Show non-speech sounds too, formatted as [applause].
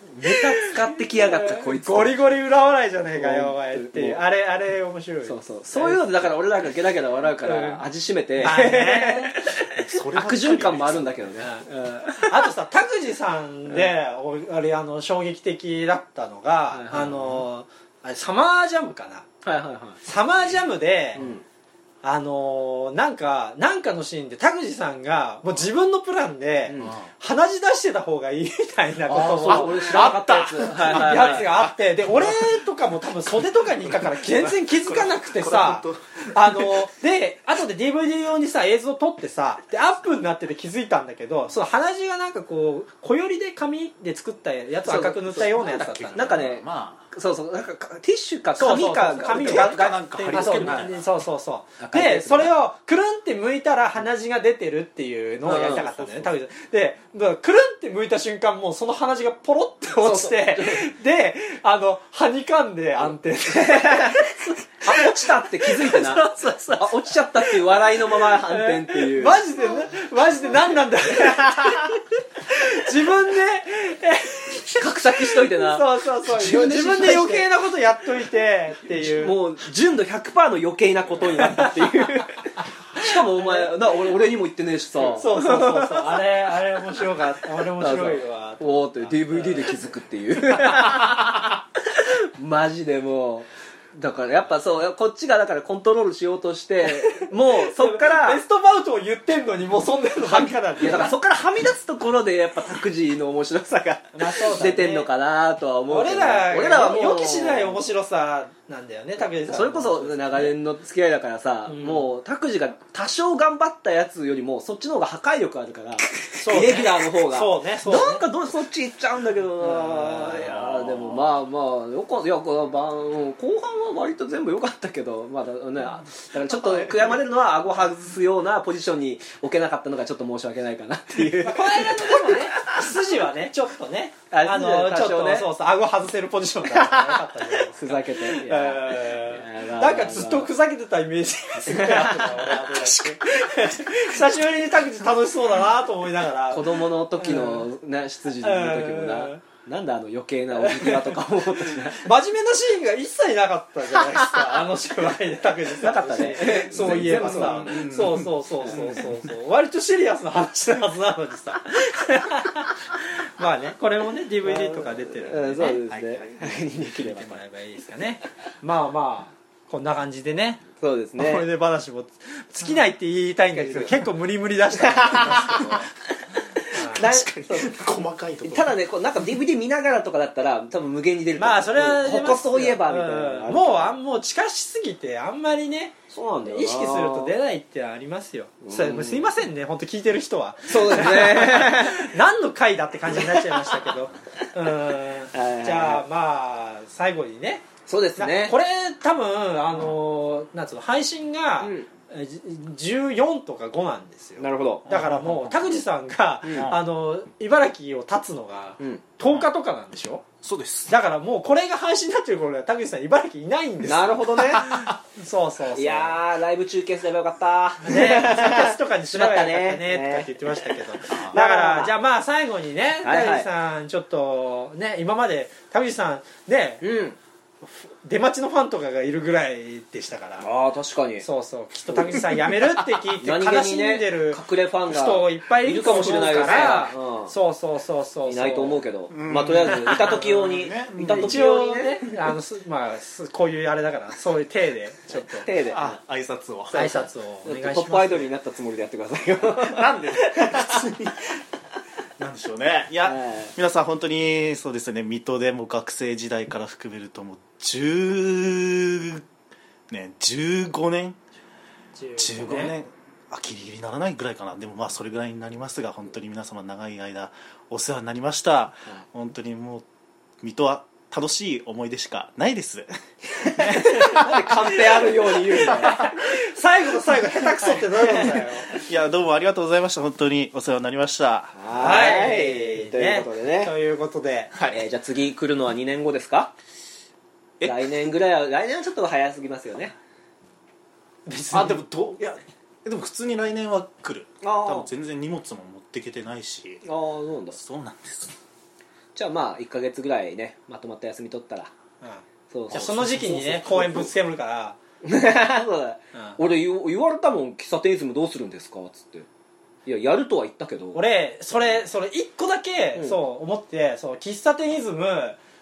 ネタ使ってきやがったこいつゴリゴリ裏笑いじゃねえかよお前っていもううあれあれ面白いそうそうそういうのでだから俺らがゲラゲラ笑うから味しめてま [laughs] あねそればっ悪かり循環もあるんだけどねあとさ拓司さんで、おあれあの衝撃的だったのが、いはいあのあれサマージャムかなはいはいはサマージャムで、いうんあのなんかなんかのシーンで拓司さんがもう自分のプランで、うん鼻血出してた方がいいみたいなこあとそうを俺知らなかったやつはいはいはいやつがあってで俺とかも多分袖とかにいたから全然気づかなくてさこれこあので後で DVD 用にさ映像撮ってさでアップになってて気づいたんだけどその鼻血がなんかこう小よりで紙で作ったやつを赤く塗ったようなやつだったんだなんかねまそうそうなんかかティッシュかそう紙そうか紙がをがガッなんか貼りあ付そけうるみたいなそうそうそう赤いテープでねそれをくるんって向いたら鼻血が出てるっていうのをやりたかったんだよね多分でだからくるんって向いた瞬間もうその鼻血がポロって落ちてであのはにかんで安定であ落ちたって気づいてな [laughs] そうそうあ落ちちゃったっていう笑いのまま反転っていうマジでねマジで何なんだ自分で画策しといてなそうそうそう自分で自分で余計なことやっといてっていうもう純度100%の余計なことになったっていう [laughs] しかもお前な俺俺にも言ってねえしさそうそうそうそうあれあれ面白かったあれ面白いわ [laughs] おおって DVD で気づくっていうマジでもうだからやっぱそうこっちがだからコントロールしようと [laughs] してもうそっからベストバウトを言ってんのにもうそんなのばっかなんいやだ [laughs] からそっからはみ出すところでやっぱ拓司の面白さがまあそうだね出てんのかなとは思うけ俺どら俺らはもう予期しない面白さなんだよね武井さんそれこそ長年の付き合いだからさ、うんもう拓司が多少頑張ったやつよりもそっちの方が破壊力あるから、うねレギュラーの方がそうねそうねなんかどうそっち行っちゃうんだけどなうんいやでもまあまあよかいやこの番うん後半は割と全部良かったけどまだねだからちょっと悔やまれるのは顎外すようなポジションに置けなかったのがちょっと申し訳ないかなっていうこの間のでもね筋はねちょっとねああ筋はの多ちょっ少とねそうそう顎外せるポジションだったからよかったけどふざけて [laughs] いやえいやーなんかずっとふざけてたイメージがすごいあったな俺は [laughs] 久しぶりに拓司楽しそうだなと思いながら子供の時のな執事の時もうなんなんであの余計なおじぎはとか思ったしな真面目なシーンが一切なかったじゃないです [laughs] かあの芝居で拓司さんなかったね [laughs] そういえばさ全部そうそうそうそうそうそう割とシリアスな話のはずなのに [laughs] さまあねこれもね DVD とか出てるんでうねんそうですね、はいはいにできれ見ばてもらえばいいですかねまあまあこんな感じでねそうですね思い出話も尽きないって言いたいんだけ [laughs] ど結構無理無理出したな細かいところただねこうなんか DVD 見ながらとかだったら多分無限に出ると思う [laughs] まあそれはここそういえばみたいな、うんもうあんもう近しすぎてあんまりねそうなんだよな意識すると出ないってありますよそれすいませんね本当聞いてる人は [laughs] そうですね何の回だって感じになっちゃいましたけどうはいはーいんじゃあまあ最後にねそうですなねこれ多分あのーなんつうの配信がうんえじ14とか5なんですよなるほどだからもう拓司さんが、んあの茨城を立つのがうん10日とかなんでしょそうですだからもうこれが配信になってる頃には拓司さん茨城いないんですよなるほどねそう [laughs] そうそういいやーライブ中継すればよかったねサとかにしまったねしまったねとかって言ってましたけど、だまあまかあまあらじゃあまあ最後にねはいはい拓司さんちょっとね今まで拓司さんねうん出待ちのファンとかがいるぐらいでしたからああ確かにそうそうきっと拓司さん辞めるって聞いて [laughs] 何悲気にしんねでる隠れファンが人いっぱいいるるかもしれないですかねら、うんそうそうそうそういいないと思うけけど、うんまあとりあえずいた時用 [laughs] に、うんねいた時一用応にねねあのすまあすこういうあれだからそういう体で [laughs] ちょっと手であ挨拶を挨拶をトお願いしますップアイドルになったつもりでやってください [laughs] よなんで普通になんでしょうねいや、ええ皆さん本当にそうですね水戸でも学生時代から含めるともう10年15年15年 [laughs] あギリギリならないぐらいかなでもまあそれぐらいになりますが本当に皆様長い間お世話になりました、本当にもう水戸は楽しい思い出しかないです [laughs] なんでカンペあるように言うんだよ [laughs] 最後の最後下手くそってなるん [laughs] だよいやどうもありがとうございました本当にお世話になりましたということでねということでえーじゃあ次来るのは2年後ですかえ来年ぐらいは来年はちょっと早すぎますよね別あでもどういやでも普通に来年は来るあー多分全然荷物も持ってけてないしああそうなんだそうなんですじゃあまあ1か月ぐらいねまとまった休み取ったらそうじゃあそそうの時期にね公演ぶつけるから [laughs] そうだ俺言う言われたもん喫茶店いつもどうするんですかっつっていややるとは言ったけど俺それそれ一個だけ、うんそう思ってそう喫茶店イズム